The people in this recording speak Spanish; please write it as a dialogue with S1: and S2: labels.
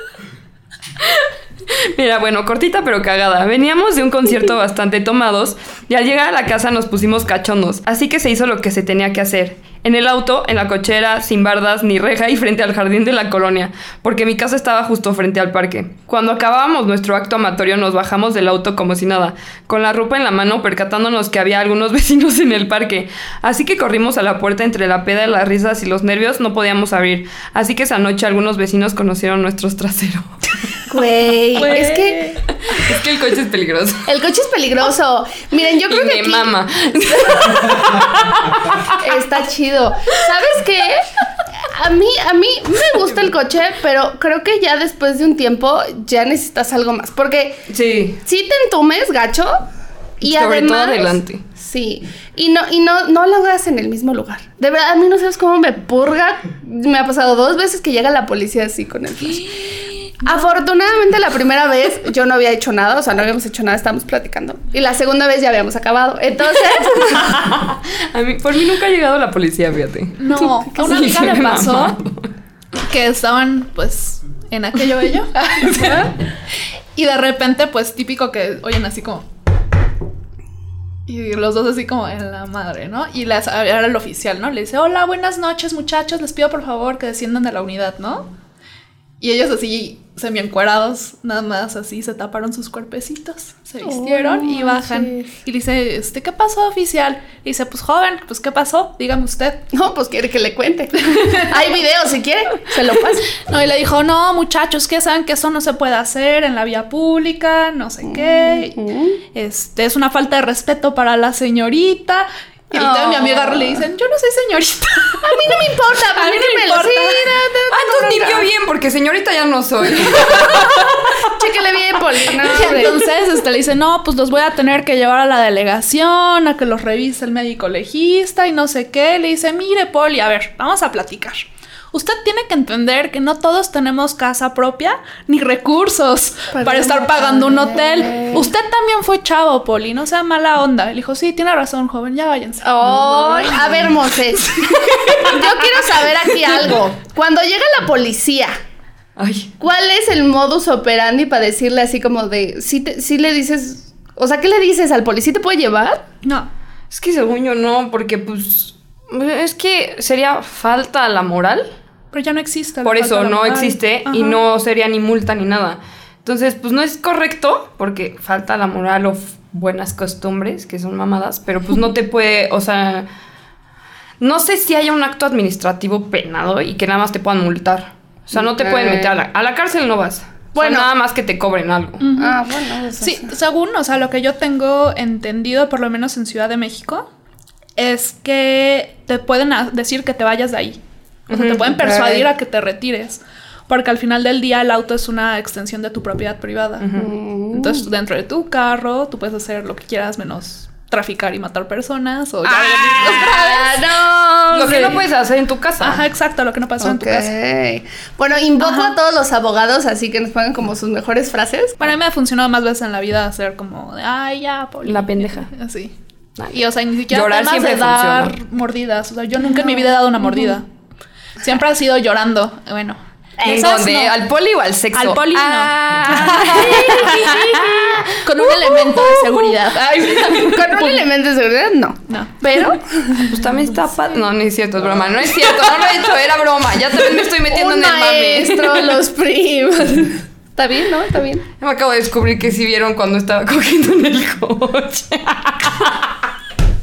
S1: Mira, bueno, cortita pero cagada. Veníamos de un concierto bastante tomados y al llegar a la casa nos pusimos cachondos, así que se hizo lo que se tenía que hacer. En el auto, en la cochera, sin bardas ni reja y frente al jardín de la colonia, porque mi casa estaba justo frente al parque. Cuando acabábamos nuestro acto amatorio nos bajamos del auto como si nada, con la ropa en la mano percatándonos que había algunos vecinos en el parque. Así que corrimos a la puerta entre la peda, las risas y los nervios, no podíamos abrir. Así que esa noche algunos vecinos conocieron nuestros traseros.
S2: güey. Es que
S1: es que el coche es peligroso.
S2: el coche es peligroso. Miren, yo
S1: Y
S2: creo que
S1: me
S2: aquí
S1: mama.
S2: está chido. ¿Sabes qué? A mí, a mí me gusta el coche, pero creo que ya después de un tiempo ya necesitas algo más. Porque
S1: Sí.
S2: si te entumes, gacho. Y
S1: Sobre todo
S2: además,
S1: adelante.
S2: Sí. Y no, y no, no lo hagas en el mismo lugar. De verdad, a mí no sabes cómo me purga. Me ha pasado dos veces que llega la policía así con el flash. Afortunadamente la primera vez yo no había hecho nada, o sea, no habíamos hecho nada, estábamos platicando. Y la segunda vez ya habíamos acabado. Entonces,
S1: A mí, por mí nunca ha llegado la policía, fíjate.
S3: No, a una amiga
S1: sí,
S3: le
S1: me
S3: pasó que estaban pues en aquello bello. y de repente pues típico que oyen así como... Y los dos así como en la madre, ¿no? Y las, era el oficial, ¿no? Le dice, hola, buenas noches muchachos, les pido por favor que desciendan de la unidad, ¿no? Y ellos así semi encuerados, nada más así, se taparon sus cuerpecitos, se
S2: Oh,
S3: vistieron y bajan.
S2: manches.
S3: Y le dice, este, ¿qué pasó, oficial? Le dice, pues joven, pues ¿qué pasó? Dígame usted.
S2: no, pues quiere que le cuente. Hay video, si quiere, se lo paso.
S3: No, y le dijo, no, muchachos, que saben que eso no se puede hacer en la vía pública, no sé qué. Este, es una falta de respeto para la señorita. Y ahorita
S2: Oh.
S3: mi amiga le dicen, yo no soy señorita.
S2: A mí no me importa,
S3: A mí no me importa.
S2: sí, no, no,
S1: Ah, entonces limpió
S2: no.
S1: bien, porque señorita ya no soy.
S2: Chéquele bien, Poli. No,
S3: entonces este, le dice, no, pues los voy a tener que llevar a la delegación, a que los revise el médico legista y no sé qué. Le dice, mire, Poli, a ver, vamos a platicar. Usted tiene que entender que no todos tenemos casa propia ni recursos
S2: Para
S3: para, estar pagando un
S2: hotel.
S3: Usted también fue chavo, Poli, no sea mala onda. Le dijo, sí, tiene razón, joven, ya váyanse.
S2: Ay, a ver, Moses. Yo quiero saber aquí algo. Cuando llega la policía,
S1: Ay.
S2: ¿cuál es el modus operandi para decirle así como de. Si, te- si le dices. O sea, ¿qué le dices al policía? ¿Te puede llevar?
S3: No.
S1: Es que según yo no, porque pues. Es que sería falta a la moral.
S3: Pero ya no existe.
S1: Por eso no
S3: moral.
S1: existe y no sería ni multa ni nada. Entonces, pues no es correcto porque falta la moral o buenas costumbres, que son mamadas, pero pues no te puede, o sea, no sé si haya un acto administrativo penado y que nada más te puedan multar. O sea, no te pueden meter a la, a la cárcel, no vas. Bueno, nada más que te cobren algo.
S2: Ah, bueno. eso
S3: Sí, según, o sea, lo que yo tengo entendido, por lo menos en Ciudad de México, es que te pueden decir que te vayas de ahí. O sea, te pueden persuadir a que te retires. Porque al final del día el auto es una extensión de tu propiedad privada. Entonces, dentro de tu carro, tú puedes hacer lo que quieras menos traficar y matar personas o ya
S2: Ah, no.
S1: Lo que
S2: sí.
S1: no puedes hacer en tu casa.
S3: Ajá, exacto, lo que no pasó en tu casa.
S2: Bueno, invoco
S3: Ajá.
S2: a todos los abogados así que nos pongan como sus mejores frases.
S3: Para mí me ha funcionado más veces en la vida hacer como de, ay, ya, Poli".
S1: La pendeja.
S3: Así.
S1: Ay.
S3: Y o sea, ni siquiera
S1: Llorar
S3: temas
S1: siempre
S3: de dar
S1: funciona.
S3: mordidas. O sea, yo nunca en mi vida he dado una mordida. Siempre ha sido llorando. Bueno,
S1: ¿En
S3: Esas
S1: dónde?
S3: no.
S1: ¿Al poli o al sexo?
S3: Al poli no.
S1: Ah.
S3: Con un elemento de seguridad.
S2: Con un elemento de seguridad, no.
S3: No.
S2: Pero
S1: Pues también está padre. No, no es cierto, es broma. No es cierto, no lo he hecho, era broma. Ya también me estoy metiendo
S2: un
S1: en el mame.
S2: maestro, los primos. Está bien, ¿no? Está bien.
S1: Me acabo de descubrir que sí vieron cuando estaba cogiendo en el coche.